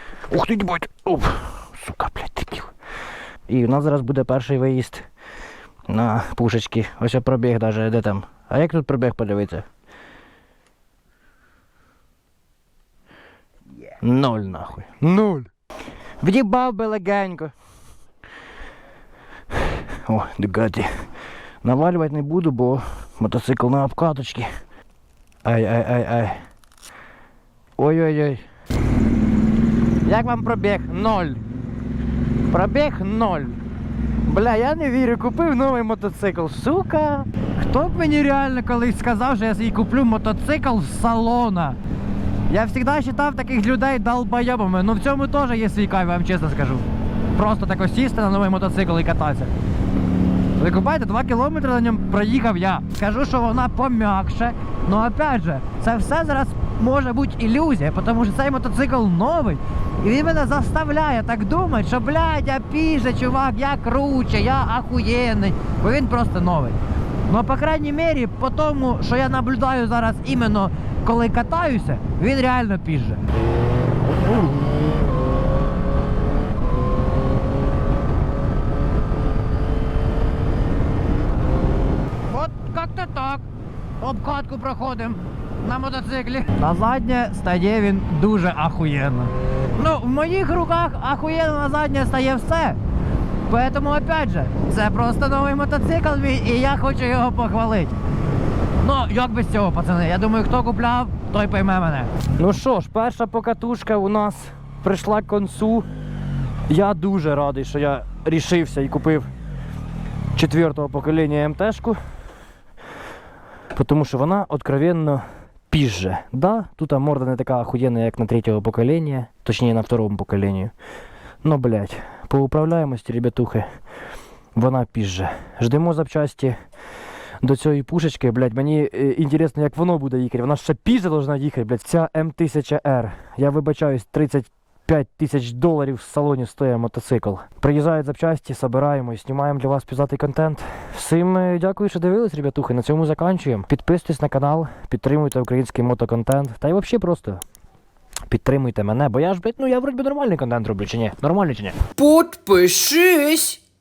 Ух ти, бать! Оп! Сука, блядь, дебіл. І у нас зараз буде перший виїзд на пушечки. Ось я пробіг даже, де там. А як тут пробіг подивитися? Ноль нахуй. Ноль. В'їбав би легенько. О, Дугати. Навалювати не буду, бо мотоцикл на обкаточці. Ай, ай, ай, ай. Ой-ой-ой. Як вам пробіг? Ноль. Пробіг ноль. Бля, я не вірю, купив новий мотоцикл. Сука. Хто б мені реально колись сказав, що я собі куплю мотоцикл з салона? Я завжди вважав таких людей долбойобами, ну в цьому теж є свій кайф, я вам чесно скажу. Просто тако сісти на новий мотоцикл і кататися. Ви купаєте, 2 кілометри на ньому проїхав я. Скажу, що вона пом'якше. Ну опять же, це все зараз може бути ілюзія, тому що цей мотоцикл новий. І він мене заставляє так думати, що блядь, я піже, чувак, я круче, я ахуєнний, бо він просто новий. Ну, по крайній мірі, по тому, що я наблюдаю зараз іменно коли катаюся, він реально піже. От як-то так. Обкатку проходимо на мотоциклі. На заднє стає він дуже ахуєнно. Ну, в моїх руках ахуєнно на заднє стає все. Поэтому, опять же, це просто новий мотоцикл мій, і я хочу його похвалити. Ну, як без цього, пацани? Я думаю, хто купляв, той пойме мене. Ну що ж, перша покатушка у нас прийшла к концу. Я дуже радий, що я рішився і купив четвертого покоління МТшку. Тому що вона откровенно пізже. Да, тут морда не така охуєнна, як на третього покоління, точніше на второму поколінні. Ну, блядь, по управляємості, ребятухи, вона пізже. Ждемо запчасті до цієї пушечки, блядь, мені е, інтересно, як воно буде їхати. Вона ще пізже должна їхати, блядь. Ця М1000R. Я вибачаюсь, 35 тисяч доларів в салоні стоїть мотоцикл. Приїжджають запчасті, собираємо і знімаємо для вас пізатий контент. Всім е, дякую, що дивились, ребятухи. На цьому заканчуємо. Підписуйтесь на канал, підтримуйте український мотоконтент. Та й взагалі просто. Підтримуйте мене, бо я ж, блядь, ну я вроді нормальний контент роблю, чи ні? Нормальний чи ні? Подпишись!